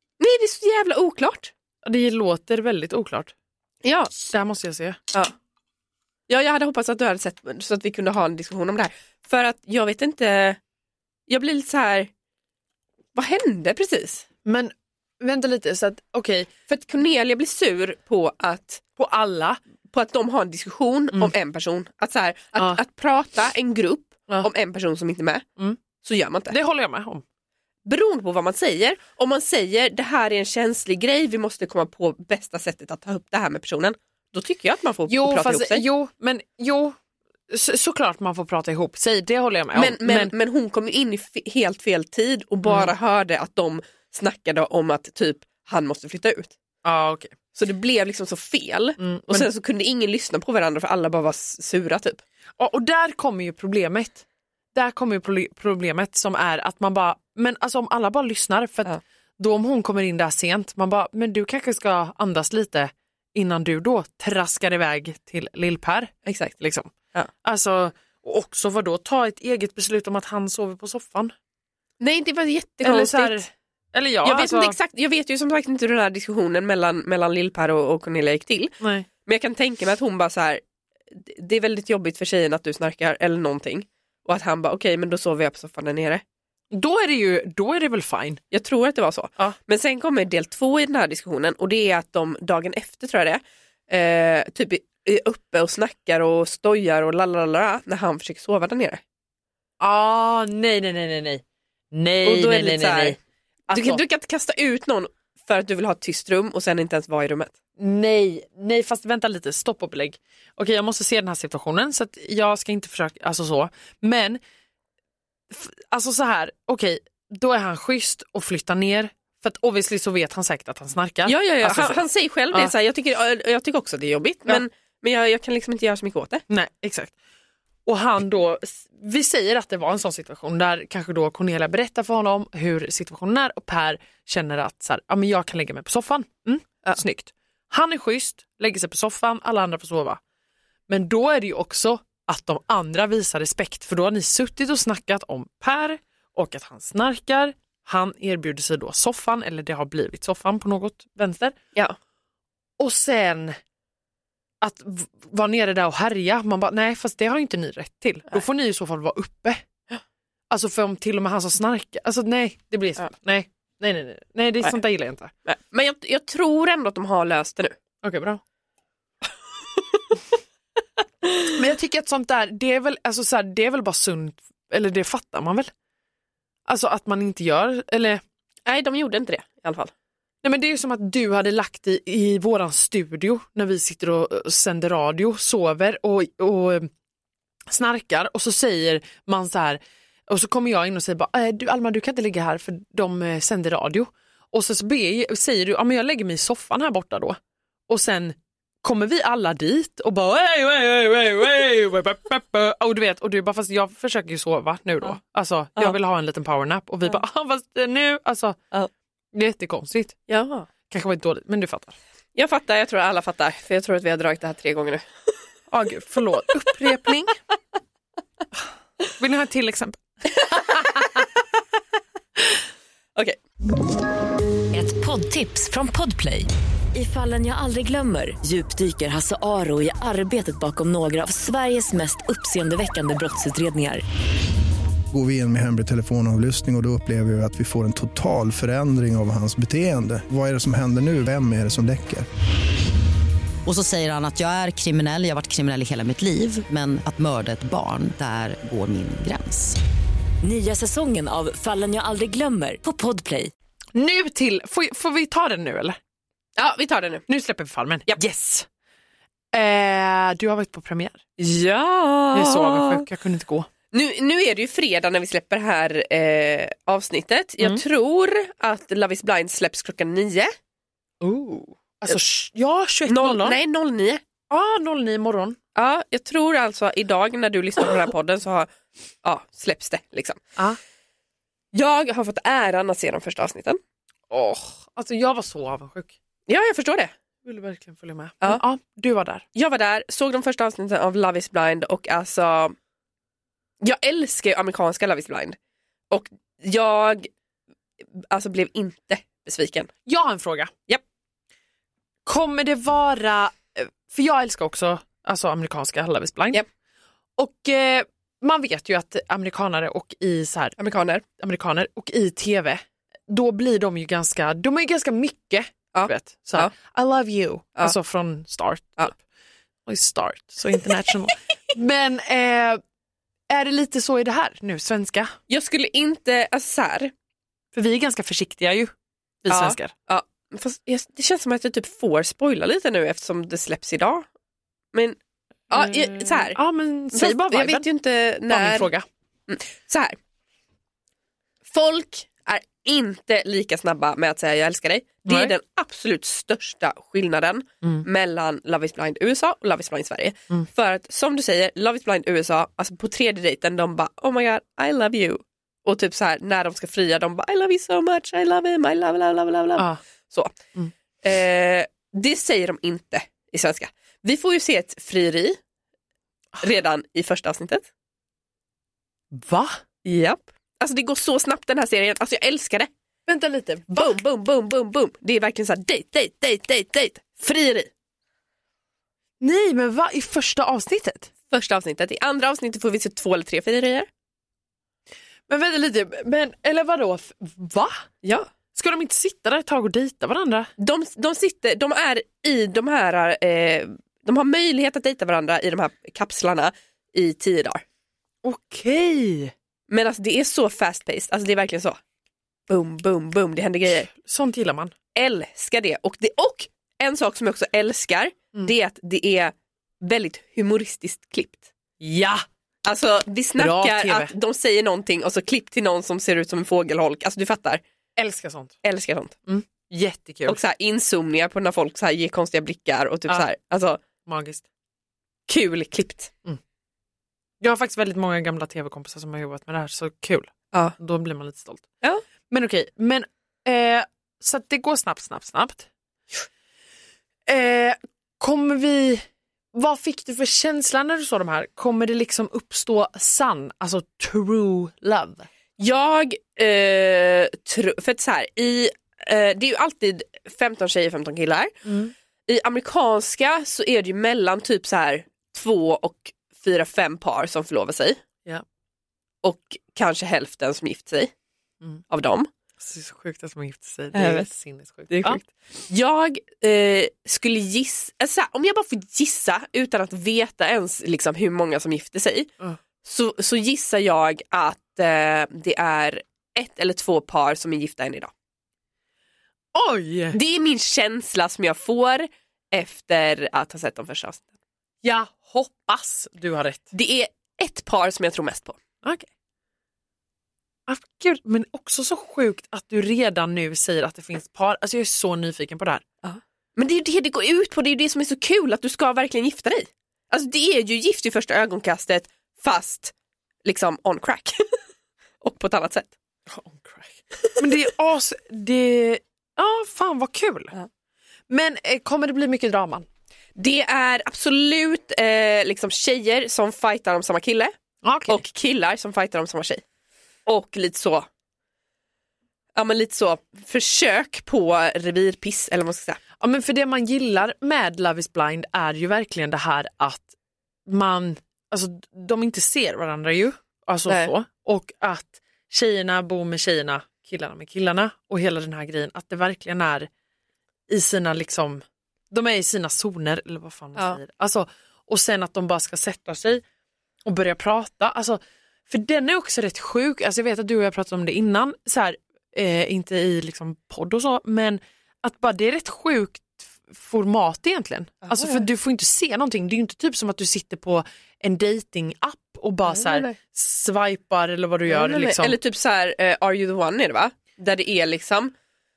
det är så jävla oklart. det låter väldigt oklart. Ja, Det här måste jag se. ja jag hade hoppats att du hade sett så att vi kunde ha en diskussion om det här. För att jag vet inte, jag blir lite så här, vad hände precis? Men vänta lite, så att okej, För att Cornelia blir sur på att på alla. på att de har en diskussion om en person. Att, så här, att, Mm. Ja. att prata en grupp Ja. om en person som inte är med, Mm. så gör man inte. Det håller jag med om. beroende på vad man säger. Om man säger det här är en känslig grej, vi måste komma på bästa sättet att ta upp det här med personen. Då tycker jag att man får Jo, prata ihop fast, sig. jo men jo, så, såklart man får prata ihop sig, det håller jag med men, om. men, men, hon kom ju in i fe- helt fel tid och bara Mm. hörde att de snackade om att typ han måste flytta ut. ja, okej. Så det blev liksom så fel. Mm, Och men- sen så kunde ingen lyssna på varandra för alla bara var s- sura typ. Ja, och där kommer ju problemet. Där kommer ju proble- problemet som är att man bara, men alltså om alla bara lyssnar, för att Ja. då om hon kommer in där sent, man bara, men du kanske ska andas lite innan du då traskar iväg till Lill-Per. Exakt. Liksom. Ja. Alltså, och också vad då ta ett eget beslut om att han sover på soffan. Nej det var Eller, jättekonstigt. så här, eller ja, jag, vet alltså, inte exakt, jag vet ju som sagt inte hur den här diskussionen mellan, mellan Lill-Per och, och Cornelia gick till. Nej. Men jag kan tänka mig att hon bara så här, "Det- det är väldigt jobbigt för tjejen att du snarkar eller någonting. Och att han bara, okej men då sover jag på soffan där nere. Då är det ju, då är det väl fine. Jag tror att det var så. Ja. Men sen kommer del två i den här diskussionen och det är att de dagen efter tror jag det är, eh, typ är uppe och snackar och stojar och lalalala när han försöker sova där nere. Ah, nej, nej, nej, nej, nej. Nej, och då nej, är det nej, lite så nej, här, nej. du, Alltså- kan, du kan inte kasta ut någon för att du vill ha ett tyst rum och sen inte ens vara i rummet. Nej, nej fast vänta lite, stopp och belägg. Okej jag måste se den här situationen så att jag ska inte försöka, alltså så. Men, f- alltså så här, okej då är han schysst och flyttar ner. För att obviously så vet han säkert att han snarkar. Ja, ja, ja. Alltså, han, så- han säger själv Ja. det, så här, jag, tycker, jag tycker också att det är jobbigt Ja. men, men jag, jag kan liksom inte göra så mycket åt det. Nej, exakt. Och han då, vi säger att det var en sån situation där kanske då Cornelia berättar för honom hur situationen är och Per känner att så här, ja, men jag kan lägga mig på soffan. Mm, Snyggt. Han är schysst, lägger sig på soffan, alla andra får sova. Men då är det ju också att de andra visar respekt för då har ni suttit och snackat om Per och att han snarkar. Han erbjuder sig då soffan, eller det har blivit soffan på något vänster. Ja. Och sen att v- vara nere där och härja. Man bara, nej fast det har ju inte ni rätt till. Då får ni i så fall vara uppe. Alltså för om till och med han som snarkar, alltså nej det blir så. Ja. Nej. nej, nej, nej, nej, det är Nej. sånt där gillar jag inte. Nej, Men jag, jag tror ändå att de har löst det nu. Okej, bra. Men jag tycker att sånt där, det är väl, alltså så här, det är väl bara sunt, eller det fattar man väl? Alltså att man inte gör, eller Nej, de gjorde inte det i alla fall. Nej, men det är ju som att du hade lagt i, i våran studio när vi sitter och eh, sänder radio, sover och, och eh, snarkar och så säger man så här och så kommer jag in och säger bara, "Eh, du, Alma du kan inte ligga här för de eh, sänder radio. Och så, så ber, säger du, ja men jag lägger mig i soffan här borta då. Och sen kommer vi alla dit och bara "Ey, ey, ey, ey, ey, ey, ey, ey." och du vet och du bara fast jag försöker ju sova nu då. Alltså jag Ja. vill ha en liten powernap och vi bara "Ah, fast eh, nu alltså Ja. det är jättekonstigt. Ja. Kanske var ett dåligt, men du fattar. Jag fattar, jag tror alla fattar. För jag tror att vi har dragit det här tre gånger nu. Ja, gud, förlåt. Upprepning. Vill ni ha ett till exempel? Okej. Ett poddtips från Podplay. I fallen jag aldrig glömmer djupdyker Hasse Aro i arbetet bakom några av Sveriges mest uppseendeväckande brottsutredningar. Går vi in med hemlig telefonavlyssning och, och då upplever vi att vi får en total förändring av hans beteende. Vad är det som händer nu? Vem är det som läcker? Och så säger han att jag är kriminell, jag har varit kriminell i hela mitt liv men att mörda ett barn, där går min gräns. Nya säsongen av Fallen jag aldrig glömmer på Podplay. Nu till, får, får vi ta den nu eller? Ja, vi tar det nu. Nu släpper vi farmen. Yes! Eh, du har varit på premiär. Ja! Jag är så avundsjuk, jag kunde inte gå. Nu, nu är det ju fredag när vi släpper det här eh, avsnittet. Jag Mm. tror att Love is blind släpps klockan nio. Oh. Alltså, sh- ja, Noll, 21.00. nej, 09. Ja, 09 imorgon. Ja, jag tror alltså idag när du lyssnar på den här podden så har, ja, släpps det. Liksom. Ja. Jag har fått äran att se de första avsnitten. Oh, alltså jag var så avundsjuk. Ja, jag förstår det. Jag ville verkligen följa med. Ja. Men, ja, du var där. Jag var där, såg de första avsnitten av Love is blind och alltså jag älskar ju amerikanska Love is blind och jag alltså blev inte besviken. Jag har en fråga. Japp. Kommer det vara, eh, för jag älskar också alltså amerikanska Love is blind. Japp. Och eh, man vet ju att amerikanare och i så här, Amerikaner. amerikaner och i tv, då blir de ju ganska, de är ju ganska mycket. Ja. Du vet, så här, I love you, alltså från start. Ja. Typ. Och start, så international. Men eh, är det lite så i det här nu, svenska? Jag skulle inte, alltså så här, För vi är ganska försiktiga ju, vi Ja. svenskar. fast jag, det känns som att jag typ får spoila lite nu eftersom det släpps idag. Men ja, jag, så här. Mm. Ja, men säg Fast bara jag viben. vet ju inte Var min när fråga. så här. Folk är inte lika snabba med att säga jag älskar dig. Det är Nej. den absolut största skillnaden Mm. mellan Love is blind USA och Love is blind Sverige. För att som du säger, Love is blind USA, alltså på tredje dejten de bara oh my god I love you. Och typ så här när de ska fria de bara I love you so much, I love him, I love, love, love, love. love. Ja. Så. Mm. Eh, det säger de inte i svenska. Vi får ju se ett frieri Ah. redan i första avsnittet. Va? Japp. Alltså det går så snabbt den här serien, alltså jag älskar det. Vänta lite. Boom, boom, boom, boom, boom. Det är verkligen såhär dejt, dejt, dejt, dejt, dejt. Frieri. Nej, men va? I första avsnittet? Första avsnittet. I andra avsnittet får vi se två eller tre frierier. Men vänta lite, men, eller vadå? F- Va? Ja. Ska de inte sitta där ett tag och dejta varandra? De, de sitter, de är i de här, eh, de har möjlighet att dejta varandra i de här kapslarna i tio dagar. Okej. Men alltså det är så fast paced, alltså det är verkligen så. Boom, boom, boom, det händer grejer. Sånt gillar man. Älskar det. Och, det, och en sak som jag också älskar, Mm. det är att det är väldigt humoristiskt klippt. Ja! Alltså vi snackar TV. att de säger någonting och så klipp till någon som ser ut som en fågelholk. Alltså du fattar, Älskar sånt. älskar sånt. Jättekul. Och så här inzoomningar på när folk så här ger konstiga blickar och typ Ja. så här, alltså magiskt. kul klippt. Jag har faktiskt väldigt många gamla tv-kompisar som har jobbat med det här, så kul. Ja. Då blir man lite stolt. Ja. Men okej, men, eh, så att det går snabbt, snabbt, snabbt. Eh, kommer vi... Vad fick du för känsla när du såg de här? Kommer det liksom uppstå sann, alltså true love? Jag eh, tror, för att så här, i, eh, det är ju alltid 15 tjejer 15 killar. Mm. I amerikanska så är det ju mellan typ så här två och fyra, fem par som förlovar sig. Ja. Och kanske hälften som gift sig Mm. av dem. Det är så sjukt att man gifter sig. Jag vet. sinnessjukt. Det är sjukt. Jag eh, skulle gissa, alltså, så här, om jag bara får gissa utan att veta ens liksom, hur många som gifter sig Ja. så, så gissar jag att eh, det är ett eller två par som är gifta än idag. Ja. Oj! Det är min känsla som jag får efter att ha sett de första avsnitten. Jag hoppas du har rätt. Det är ett par som jag tror mest på. Okej. Ah, gud, men också så sjukt att du redan nu säger att det finns par. Alltså jag är så nyfiken på det här. Men det är ju det det går ut på, det är ju det som är så kul att du ska verkligen gifta dig. Alltså det är ju gift i första ögonkastet fast liksom on crack. Och på ett annat sätt. Men det är as... Det... Ja, fan vad kul. Ja. Men eh, kommer det bli mycket draman? Det är absolut eh, liksom tjejer som fightar om samma kille. Okej. och killar som fightar om samma tjej. Och lite så, ja men lite så försök på revirpiss eller vad man ska säga. Ja, men för det man gillar med Love is blind är ju verkligen det här att man, alltså de inte ser varandra ju. Alltså Nej. så. Och att tjejerna bor med tjejerna, killarna med killarna och hela den här grejen. Att det verkligen är i sina liksom, de är i sina zoner eller vad fan man Ja. säger. Alltså, och sen att de bara ska sätta sig och börja prata. Alltså, för den är också rätt sjuk. Alltså, jag vet att du och jag pratade om det innan, så här, eh, inte i liksom podd och så, men att bara det är rätt sjukt f- format egentligen. alltså för du får inte se någonting. Det är ju inte typ som att du sitter på en dating-app och bara så här nej. swipar eller vad du gör. eller, liksom. eller typ så här, eh, Are you the one är det va? Där det är liksom,